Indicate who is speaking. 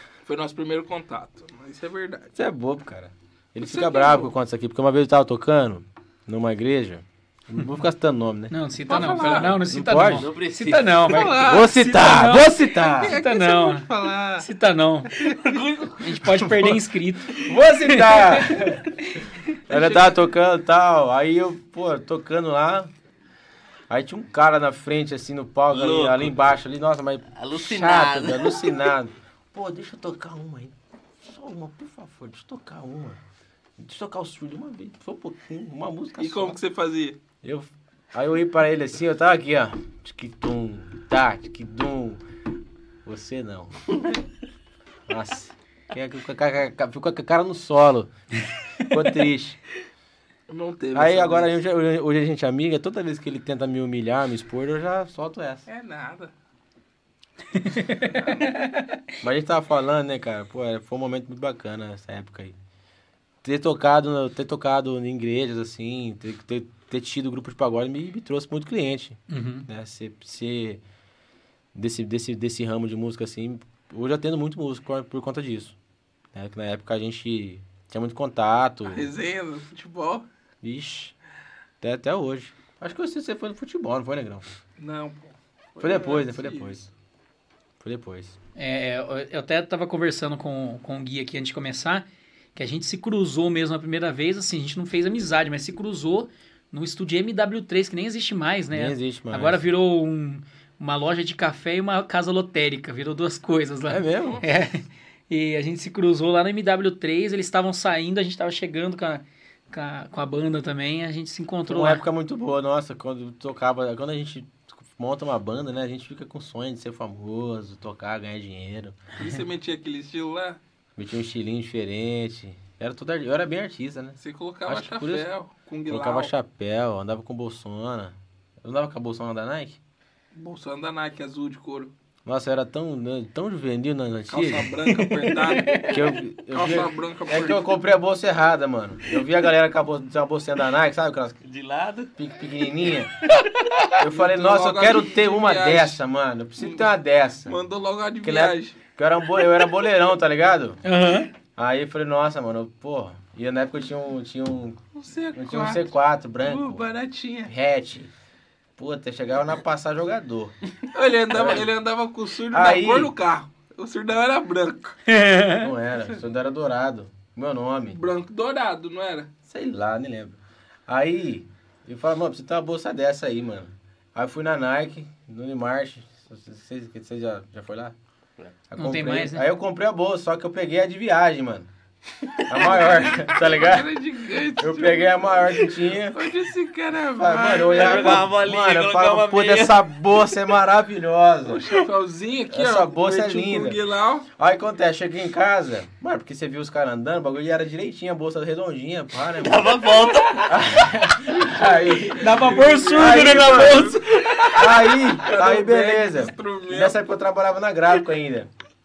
Speaker 1: Foi nosso primeiro contato. Mas isso é verdade.
Speaker 2: Você é bobo, cara. Ele
Speaker 1: Você
Speaker 2: fica
Speaker 1: é bobo.
Speaker 2: bravo quando eu conto isso aqui, porque uma vez eu tava tocando numa igreja. Não vou ficar citando nome, né?
Speaker 3: Não, não cita
Speaker 1: Pode
Speaker 3: não.
Speaker 1: falar.
Speaker 3: Não, não cita
Speaker 2: Não
Speaker 3: não.
Speaker 2: pode?
Speaker 4: Não precisa.
Speaker 3: Cita não, vai.
Speaker 2: vou citar,
Speaker 3: não.
Speaker 2: vou citar!
Speaker 3: Cita não.
Speaker 1: Falar.
Speaker 3: Cita não. A gente pode perder inscrito.
Speaker 2: Vou citar! Ela tava tocando e tal, aí eu, pô, tocando lá. Aí tinha um cara na frente, assim, no palco, ali,
Speaker 4: Louco.
Speaker 2: ali embaixo, ali, nossa, mas.
Speaker 4: Alucinado.
Speaker 2: Chato, velho, alucinado. Pô, deixa eu tocar uma aí. Só uma, por favor, deixa eu tocar uma. Deixa eu tocar o surdo uma vez, só um pouquinho, uma música
Speaker 1: E
Speaker 2: só.
Speaker 1: como que você fazia?
Speaker 2: Eu, aí eu ia pra ele assim, eu tava aqui, ó. Tchiquitum, tá, tchiquitum. Você não. Nossa. Quem é que fica com a- com a- Ficou com a cara no solo. Ficou triste.
Speaker 1: Não teve.
Speaker 2: Aí
Speaker 1: essa
Speaker 2: agora
Speaker 1: vez.
Speaker 2: hoje, hoje a gente é amiga, toda vez que ele tenta me humilhar, me expor, eu já solto essa.
Speaker 5: É nada.
Speaker 2: Mas a gente tava falando, né, cara? Pô, é, foi um momento muito bacana essa época aí. Ter tocado, na- ter tocado em igrejas, assim, ter, ter, ter tido grupo de pagode me, me trouxe muito cliente.
Speaker 3: Uhum.
Speaker 2: né? Ser, ser desse, desse, desse ramo de música, assim, hoje eu atendo muito músico por, por conta disso. né? Que na época a gente tinha muito contato.
Speaker 1: Resenha no futebol.
Speaker 2: Ixi, até, até hoje. Acho que você foi no futebol, não foi, Negrão?
Speaker 1: Não, pô.
Speaker 2: Foi depois, né? Foi
Speaker 1: antes
Speaker 2: depois.
Speaker 1: disso.
Speaker 2: Foi depois.
Speaker 3: É, eu- eu até estava conversando com, com o Gui aqui antes de começar, que a gente se cruzou mesmo a primeira vez, assim, a gente não fez amizade, mas se cruzou no estúdio MW3, que nem existe mais, né?
Speaker 2: Nem existe mais.
Speaker 3: Agora virou um- uma loja de café e uma casa lotérica, virou duas coisas lá.
Speaker 2: É mesmo?
Speaker 3: É. E a gente se cruzou lá no MW3, eles estavam saindo, a gente estava chegando com a, com, a, com a banda também, a gente se
Speaker 2: Foi
Speaker 3: encontrou
Speaker 2: uma
Speaker 3: lá.
Speaker 2: época muito boa, nossa, quando tocava, quando a gente monta uma banda, né, a gente fica com sonho de ser famoso, tocar, ganhar dinheiro,
Speaker 1: E você metia aquele estilo lá,
Speaker 2: meter um estilinho diferente. Era toda, eu era bem artista, né?
Speaker 1: você colocava
Speaker 2: Acho que por
Speaker 1: chapéu, com guilão.
Speaker 2: Colocava chapéu, andava com bolsona. Eu andava com a bolsona da Nike?
Speaker 1: Bolsão da Nike azul de couro.
Speaker 2: Nossa, eu era tão, né, tão juvenil na antiga
Speaker 1: Calça branca apertada.
Speaker 2: que eu, eu
Speaker 1: calça
Speaker 2: via-
Speaker 1: branca
Speaker 2: É que eu
Speaker 1: apertada.
Speaker 2: comprei a bolsa errada, mano. Eu vi a galera com a bolsa, tinha uma bolsinha da Nike, sabe aquelas
Speaker 4: De lado.
Speaker 2: pe- pequenininha? Eu falei, nossa, eu
Speaker 1: logo
Speaker 2: quero
Speaker 1: ali,
Speaker 2: ter uma
Speaker 1: viagem.
Speaker 2: dessa, mano. Eu preciso ter uma dessa.
Speaker 1: Mandou logo a de
Speaker 2: Que na-
Speaker 1: viagem.
Speaker 2: Que eu era, um bo- eu era boleirão, tá ligado?
Speaker 3: Aham.
Speaker 2: Aí eu falei, nossa, mano, porra. E na época eu tinha um, tinha um,
Speaker 1: Um C4.
Speaker 2: eu tinha um C4
Speaker 1: Uh,
Speaker 2: branco,
Speaker 1: baratinha.
Speaker 2: hatch. Puta, chegava na passar jogador.
Speaker 1: Ele andava, ele andava com o surdo
Speaker 2: Aí-
Speaker 1: da cor do carro. O surdão era branco.
Speaker 2: Não era, isso era dourado. Meu nome.
Speaker 1: Branco dourado, não era?
Speaker 2: Sei lá, nem lembro. Aí, eu falei, mano, preciso ter uma bolsa dessa aí, mano. Aí eu fui na Nike, no Unimarch. Vocês você já, já foi lá?
Speaker 4: É.
Speaker 2: Aí
Speaker 3: Não tem
Speaker 2: comprei-
Speaker 3: mais, né?
Speaker 2: Aí eu comprei a bolsa, só que eu peguei a de viagem, mano. A maior, tá ligado?
Speaker 1: Era gigante.
Speaker 2: Eu peguei a maior que tinha.
Speaker 1: Onde esse cara vai?
Speaker 2: Falei, mano, eu olhava,
Speaker 4: Jogava uma bolinha,
Speaker 2: mano, eu
Speaker 4: colocava
Speaker 2: falava,
Speaker 4: uma
Speaker 2: puta,
Speaker 4: meia."
Speaker 2: essa bolsa é maravilhosa.
Speaker 1: O chapéuzinho aqui,
Speaker 2: Essa
Speaker 1: ó.
Speaker 2: bolsa é
Speaker 1: meti um
Speaker 2: linda.
Speaker 1: Guilau,
Speaker 2: Aí acontece, cheguei em casa, mano, porque você viu os caras andando, o bagulho era direitinho, a bolsa redondinha, pá, né, mano?
Speaker 4: Dava volta.
Speaker 2: Aí,
Speaker 3: Dava por surdo né, na bolsa.
Speaker 2: Aí, aí
Speaker 1: Back,
Speaker 2: beleza.
Speaker 1: instrumento.
Speaker 2: Nessa época eu trabalhava na gráfica ainda.